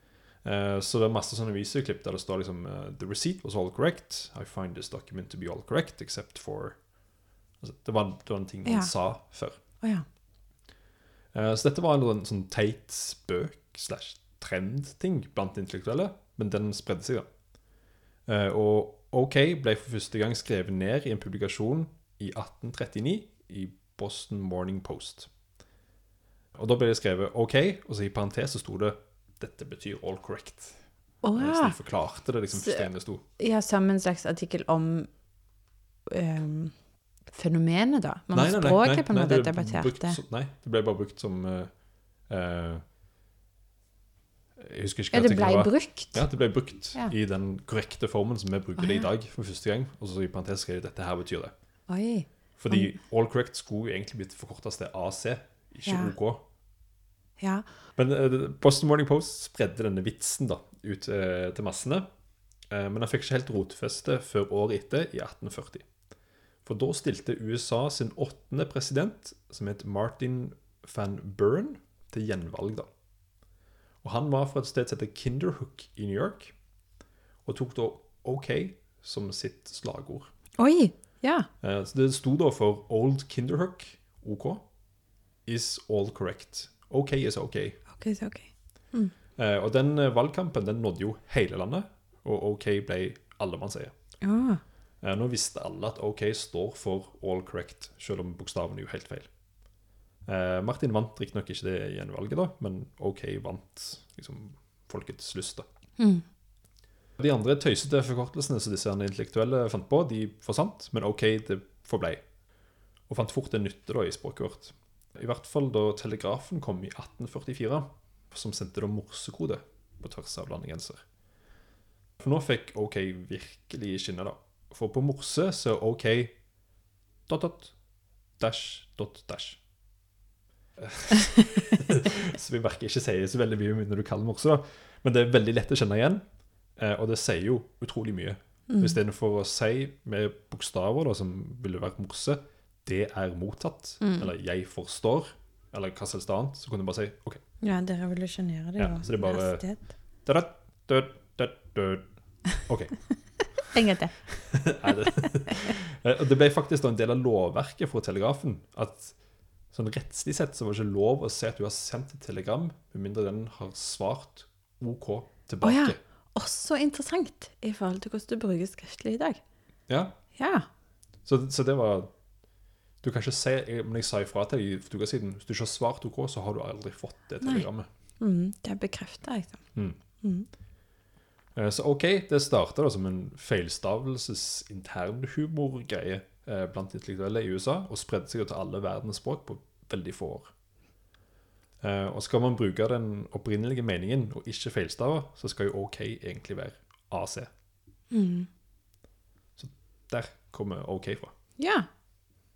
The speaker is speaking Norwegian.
Eh, Så det er masse sånne videoklipp der det står liksom eh, The receipt was all correct. I find this document to be all correct except for altså, det, var, det var en ting man Ja. sa før. Å ja. Eh, Så dette var en sånn, sånn teit spøk slash trend-ting blant intellektuelle, men den spredde seg, da. Eh, Og OK ble for første gang skrevet ned i en publikasjon i 1839 i Boston Morning Post. Og da ble det skrevet OK, og så i parentes så sto det 'Dette betyr all correct'. Å Eh, Så ja. de forklarte det liksom første gang det sto. ja. Som en slags artikkel om ehm, fenomenet, da? Man har språket på en måte det ble debattert brukt det. som- Nei, det ble bare brukt som eh, eh, Jeg husker ikke Ja, hva det artikkelen blei var. brukt. Ja, det ble brukt Ja. i den korrekte formen som vi bruker Å, det i ja. dag for første gang. Og så i parentes skrev de dette her betyr det. Oi. Fordi all correct skulle jo egentlig blitt forkortet til AC, ikke Ja. OK. Ja. Men eh, Boston Morning Post spredde denne vitsen da, ut eh, til massene. Eh, men han fikk ikke helt rotfeste før året etter, i 1840. For da stilte USA sin åttende president, som het Martin van Buren, til gjenvalg. da. Og Han var fra et sted som heter Kinderhook i New York, og tok da OK som sitt slagord. Oi. Ja. Eh, Så det sto da for Old Kinderhook, OK, is all correct. OK is OK. OK, så OK. Eh, og den eh, valgkampen den nådde jo hele landet, og OK ble allemannseie. Å. Eh, nå visste alle at OK står for all correct, selv om bokstaven er jo helt feil. Eh, Martin vant riktignok ikke det gjenvalget, da, men OK vant liksom, folkets lyst. da. Mm. De andre tøysete forkortelsene som disse her intellektuelle fant på, de forsvant, men OK, det forblei. Og fant fort en nytte da i språket vårt. I hvert fall da telegrafen kom i 1844, som sendte da morsekode på tvers av landegrenser. For nå fikk OK virkelig skinne, da. For på morse så er OK dot, dot, dash, dot, dash. så vi merker ikke sier så veldig mye når du kaller morse, da. Men det er veldig lett å kjenne igjen. Eh, og det sier jo utrolig mye. Mm. Istedenfor å si med bokstaver da, som ville vært morse, 'det er mottatt', eller 'jeg forstår', eller hva som helst annet, så kunne du bare si OK. Ja, det revolusjonerer det Ja, jo. så det er bare- Hastighet. Da, da, da, da, da. OK. En gang til. Nei, det. Eh, og det ble faktisk da en del av lovverket for telegrafen at sånn rettslig sett så var det ikke lov å si at du har sendt et telegram, med mindre den har svart OK Å ja. tilbake. Også interessant i forhold til hvordan du bruker skriftlig i dag. ja. Ja. Så, så det var Du kan ikke si Men jeg sa ifra til deg for to uker siden. Hvis du ikke har svart OK, så har du aldri fått det Nei. telegrammet. Mm, det bekrefter jeg. Liksom. Eh, Så OK, det starta som en feilstavelses internhumorgreie eh, blant intellektuelle i USA, og spredde seg jo til alle verdens språk på veldig få år. Eh, Og skal man bruke den opprinnelige meningen og ikke feilstave, så skal jo OK egentlig være AC. Mm. Så der kommer OK fra. Ja.